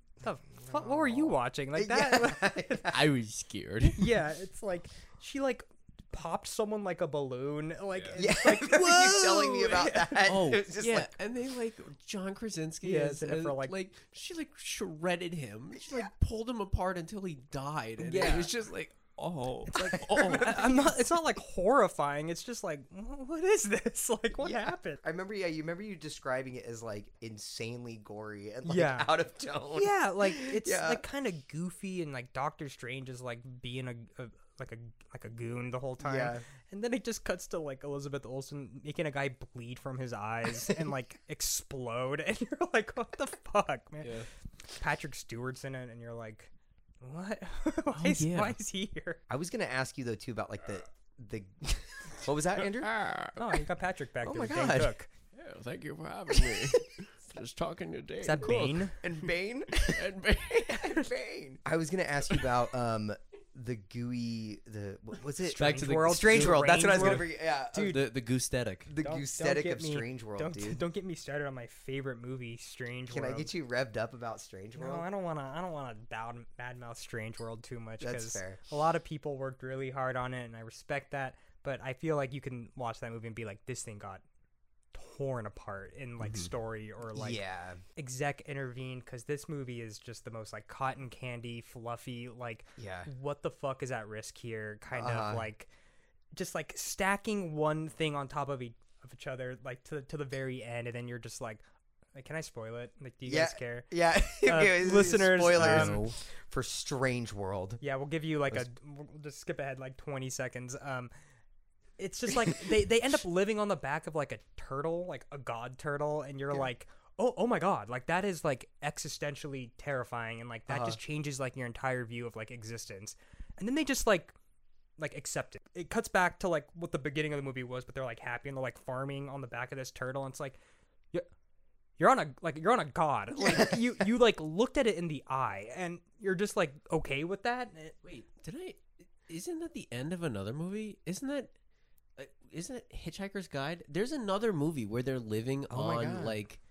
the fu- what were you watching? Like that. Yeah. I was scared. yeah, it's like she like popped someone like a balloon. Like, Yeah. it's yeah. like, Like, you telling me "Whoa!" about that? Oh, It was just yeah, like, and they like John Krasinski Yeah, it's is in it uh, for, like, like- she like shredded him. She like pulled him apart until he died, and it Yeah. was just like, oh, like oh, I- I'm not. It's not like horrifying. It's just like, "Wh- what is this? Like, what happened? I remember. Yeah, you remember you describing it as like insanely gory and like Yeah. out of tone. Yeah, like it's Yeah. like kind of goofy, and like Doctor Strange is like being a, a like a like a goon the whole time. Yeah. And then it just cuts to like Elizabeth Olsen making a guy bleed from his eyes and like explode, and you're like, what the fuck, man? Yeah. Patrick Stewart's in it, and you're like, what? Oh, why, is, yeah. why is he here? I was gonna ask you though too about like the the what was that, Andrew? Ah, Oh, you got Patrick back Oh there. my with Dane God. Cook. yeah, thank you for having me. just talking today. Is that Bane? and Bane. And Bane. and Bane. I was gonna ask you about um the gooey the what was it Back to the- Strange World. That's what I was gonna Strange World. forget. Yeah, uh, Dude. Oh, the the goosethetic. the Don't- don't goosetic get of me- Strange World, don't, dude. Don't get me started on my favorite movie, Strange Can World. I get you revved up about Strange No, World? I don't want to. I don't want to down badmouth Strange World too much That's because fair. a lot of people worked really hard on it, and I respect that. But I feel like you can watch that movie and be like, this thing got torn apart in like story or like Mm-hmm. yeah, exec intervened because this movie is just the most like cotton candy, fluffy, like yeah. what the fuck is at risk here kind Uh-huh. of like just like stacking one thing on top of each of each other like to to the very end and then you're just like like, can I spoil it? Like do you guys Yeah. care? Yeah, Okay, Uh, listeners, spoilers um, for Strange World. Yeah, we'll give you like a we'll just skip ahead like 20 seconds. Um it's just like they they end up living on the back of like a turtle, like a god turtle and you're like Oh, oh my god like that is like existentially terrifying and like that just changes like your entire view of like existence and then they just like like accept it it cuts back to like what the beginning of the movie was but they're like happy and they're like farming on the back of this turtle and it's like you're, you're on a like you're on a god like you you like looked at it in the eye and you're just like okay with that And it- Wait, did I? Isn't that the end of another movie? Isn't that? uh, Isn't it Hitchhiker's Guide? There's another movie where they're living Oh my on God. like